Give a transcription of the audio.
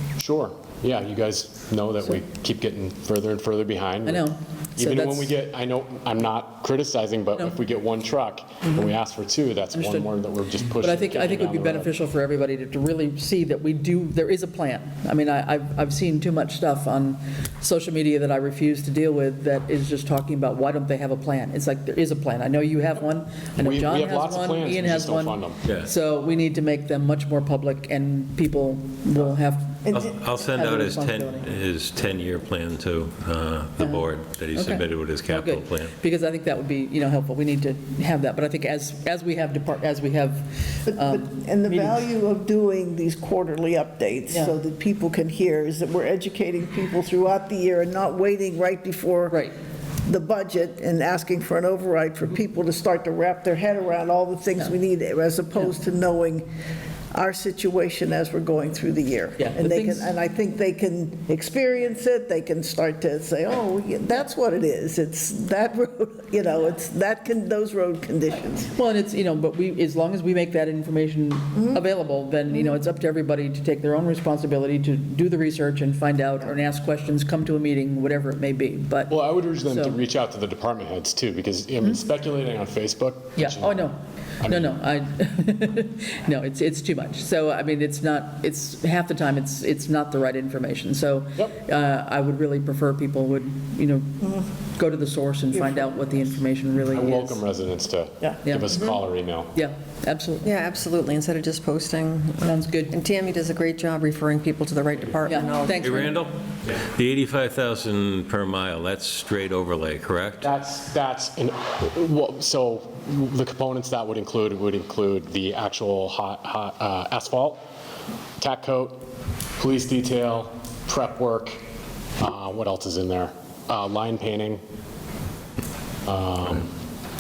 Sure, yeah, you guys know that we keep getting further and further behind. I know. So Even when that's- we get, I know, I'm not criticizing, but if we get one truck and we ask for two, that's Mm-hmm. one Understood. more that we're just pushing. But I think, I think it would be kicking down the road. beneficial for everybody to- to really see that we do, there is a plan. I mean, I, I've, I've seen too much stuff on social media that I refuse to deal with that is just talking about, why don't they have a plan? It's like, there is a plan. I know you have one, I know We- we John have has lots of one, plans, Ian we has just one. don't fund them. So we need to make them much more public, and people will have. I'll I'll send have out the his 10, responsibility. Uh-huh. his 10-year plan to uh, the board that he Okay. submitted with his Oh, good. capital plan. Because I think that would be, you know, helpful. We need to have that, but I think as, as we have depart, as we have. um, But- but- And the value of doing these quarterly updates so Yeah. that people can hear is that we're educating people throughout the year and not waiting right before Right. the budget and asking for an override for people to start to wrap their head around all the things we need as opposed to knowing our situation as we're going through the year. Yeah, the And they can, things- and I think they can experience it, they can start to say, oh, yeah, that's what it is. It's that road, you know, it's that, con- those road conditions. Well, and it's, you know, but we, as long as we make that information available, then, you know, it's up to everybody to take their own responsibility to do the research and find out, or ask questions, come to a meeting, whatever it may be, but, Well, I would urge them So- Mm-hmm. to reach out to the department heads too, because, I mean, speculating on Facebook. yeah, which, oh, no, I no, mean- no, I, no, it's, it's too much. So, I mean, it's not, it's, half the time, it's, it's not the right information, so Yep. uh, I would really prefer people would, you know, go to the source and find out what the information really I is. welcome residents to Yeah. Yeah. Mm-hmm. give us a call or email. Yeah, absolutely, Yeah, absolutely, instead of just posting. sounds good. And Tammy does a great job referring people to the right department. Yeah, thanks. Hey, Randall? The 85,000 per mile, that's straight overlay, correct? That's, that's, an- well, so the components that would include would include the actual hot, hot uh, asphalt, tack coat, police detail, prep work, uh, what else is in there? Uh, Line painting,